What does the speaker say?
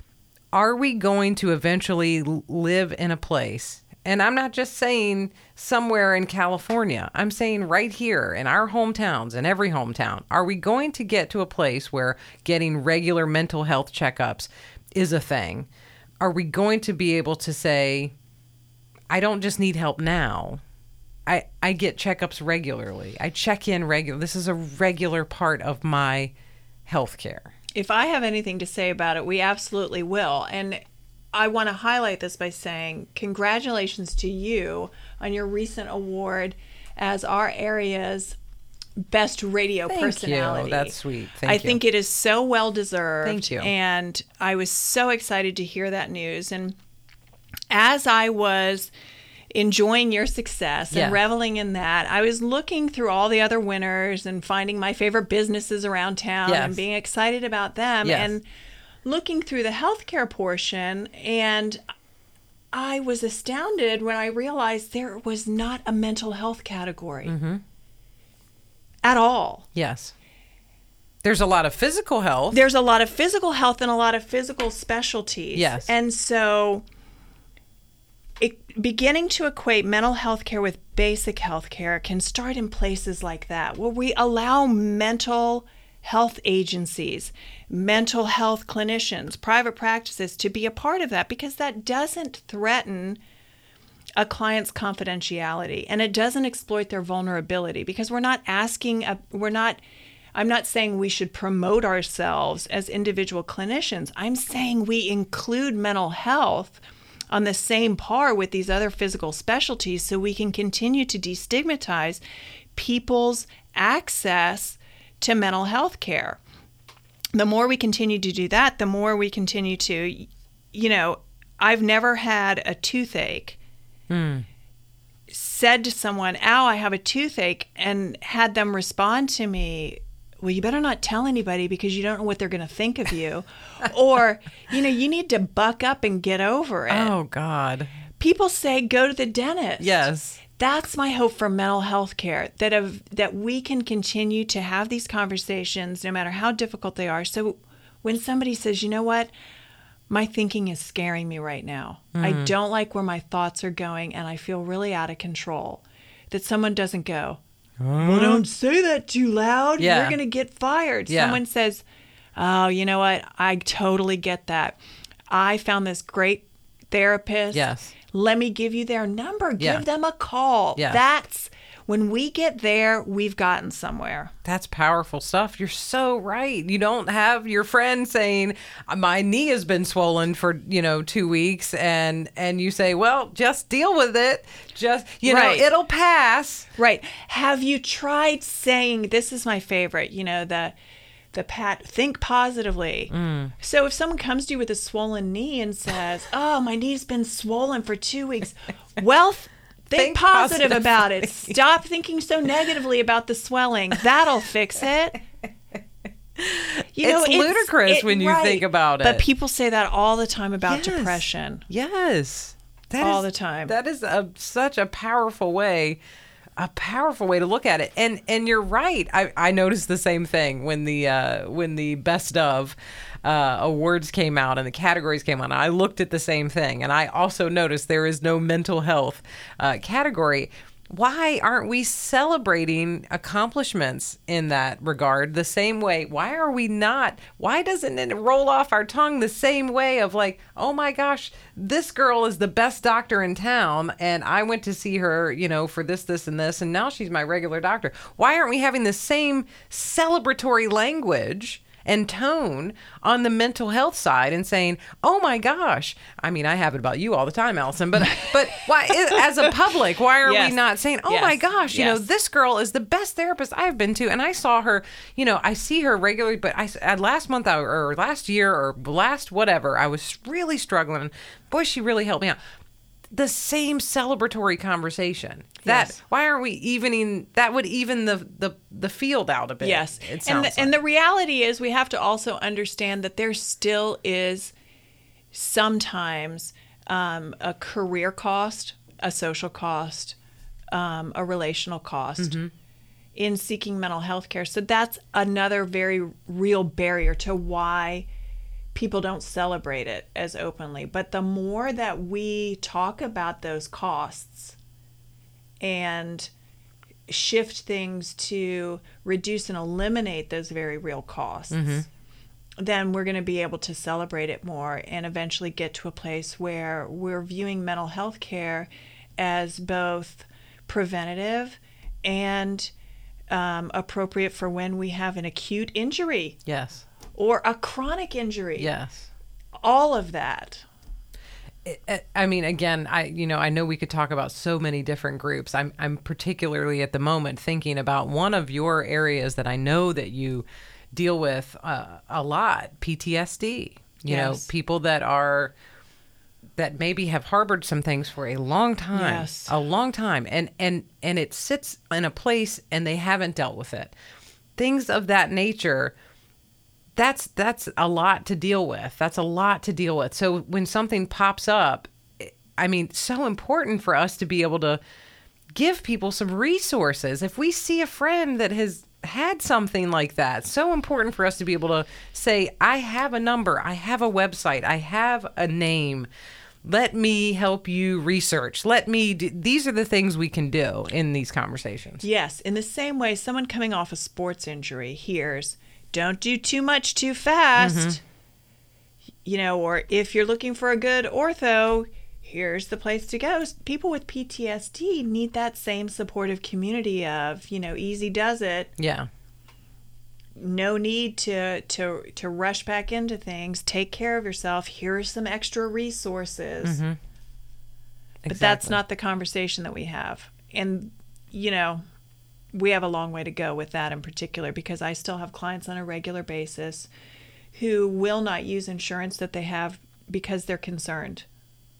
are we going to eventually live in a place? And I'm not just saying somewhere in California. I'm saying right here in our hometowns, in every hometown. Are we going to get to a place where getting regular mental health checkups is a thing? Are we going to be able to say, I don't just need help now. I, I get checkups regularly. I check in regular. This is a regular part of my health care. If I have anything to say about it, we absolutely will. And I want to highlight this by saying congratulations to you on your recent award as our area's best radio Thank you. personality. That's sweet. Thank you. I you. think it is so well deserved. Thank you. And I was so excited to hear that news. And as I was enjoying your success and Yeah. reveling in that, I was looking through all the other winners and finding my favorite businesses around town Yes. and being excited about them Yes. and looking through the healthcare portion and I was astounded when I realized there was not a mental health category Mm-hmm. at all. Yes. There's a lot of physical health. there's a lot of physical health and a lot of physical specialties. Yes. And so it, beginning to equate mental health care with basic health care can start in places like that, where we allow mental health agencies, mental health clinicians, private practices to be a part of that because that doesn't threaten a client's confidentiality and it doesn't exploit their vulnerability because we're not asking a, we're not I'm not saying we should promote ourselves as individual clinicians. I'm saying we include mental health on the same par with these other physical specialties so we can continue to destigmatize people's access to mental health care. The more we continue to do that, the more we continue to, you know, I've never had a toothache hmm. said to someone, Ow, I have a toothache, and had them respond to me, Well, you better not tell anybody because you don't know what they're going to think of you. or, you know, you need to buck up and get over it. oh God. People say, Go to the dentist. Yes. That's my hope for mental health care that of that we can continue to have these conversations no matter how difficult they are. So when somebody says, "You know what? My thinking is scaring me right now. I mm-hmm. don't like where my thoughts are going and I feel really out of control." That someone doesn't go, "Well, don't say that too loud. Yeah. You're going to get fired." Yeah. Someone says, "Oh, you know what? I totally get that. I found this great therapist. Yes. Let me give you their number. Yeah. Give them a call. Yes. That's when we get there, we've gotten somewhere. That's powerful stuff. You're so right. You don't have your friend saying my knee has been swollen for, you know, 2 weeks and and you say, "Well, just deal with it. Just, you Right. know, it'll pass." Right. Have you tried saying this is my favorite, you know, the the pat think positively. Mm. So if someone comes to you with a swollen knee and says, "Oh, my knee's been swollen for 2 weeks." Well, th- think, Think positive about it. Stop thinking so negatively about the swelling. That'll fix it. You It's ludicrous when you think about it. But people say that all the time about Yes. depression. Yes. That All is- the time. That is a, such a powerful way a powerful way to look at it. And and you're right. I, I noticed the same thing when the uh, when the best of uh, awards came out and the categories came out. I looked at the same thing, and I also noticed there is no mental health uh, category. Why aren't we celebrating accomplishments in that regard the same way? Why are we not? Why doesn't it roll off our tongue the same way of like, oh my gosh, this girl is the best doctor in town, and I went to see her, you know, for this, this, and this, and now she's my regular doctor. Why aren't we having the same celebratory language? And tone on the mental health side and saying, "Oh my gosh!" I mean, I have it about you all the time, Alison. But but why, as a public, why are Yes. we not saying, "Oh Yes. my gosh!" You know, this girl is the best therapist I've been to, and I saw her. You know, I see her regularly, but I uh, last month or last year or last whatever, I was really struggling. Boy, she really helped me out. The same celebratory conversation. That Yes. why aren't we evening? That would even the the the field out a bit. Yes. it and sounds the, and the reality is we have to also understand that there still is sometimes um, a career cost, a social cost, um, a relational cost in seeking mental health care. So that's another very real barrier to why people don't celebrate it as openly. But the more that we talk about those costs and shift things to reduce and eliminate those very real costs, mm-hmm. then we're going to be able to celebrate it more and eventually get to a place where we're viewing mental health care as both preventative and um, appropriate for when we have an acute injury yes, or a chronic injury. yes. All of that. I- I mean, again, I you know I know we could talk about so many different groups. I'm I'm particularly at the moment thinking about one of your areas that I know that you deal with uh, a lot: PTSD. You know, people that are that maybe have harbored some things for a long time, Yes. a long time, and and and it sits in a place and they haven't dealt with it. Things of that nature that's that's a lot to deal with. That's a lot to deal with. So when something pops up, I mean, so important for us to be able to give people some resources. If we see a friend that has had something like that. So important for us to be able to say, I have a number, I have a website, I have a name. Let me help you research. Let me do, these are the things we can do in these conversations. Yes, in the same way someone coming off a sports injury hears, don't do too much too fast. Mm-hmm. You know, or if you're looking for a good ortho, here's the place to go. People with PTSD need that same supportive community of, you know, easy does it. Yeah. No need to to to rush back into things. Take care of yourself. Here are some extra resources. Mm-hmm. But that's not the conversation that we have. And you know, we have a long way to go with that in particular because I still have clients on a regular basis who will not use insurance that they have because they're concerned.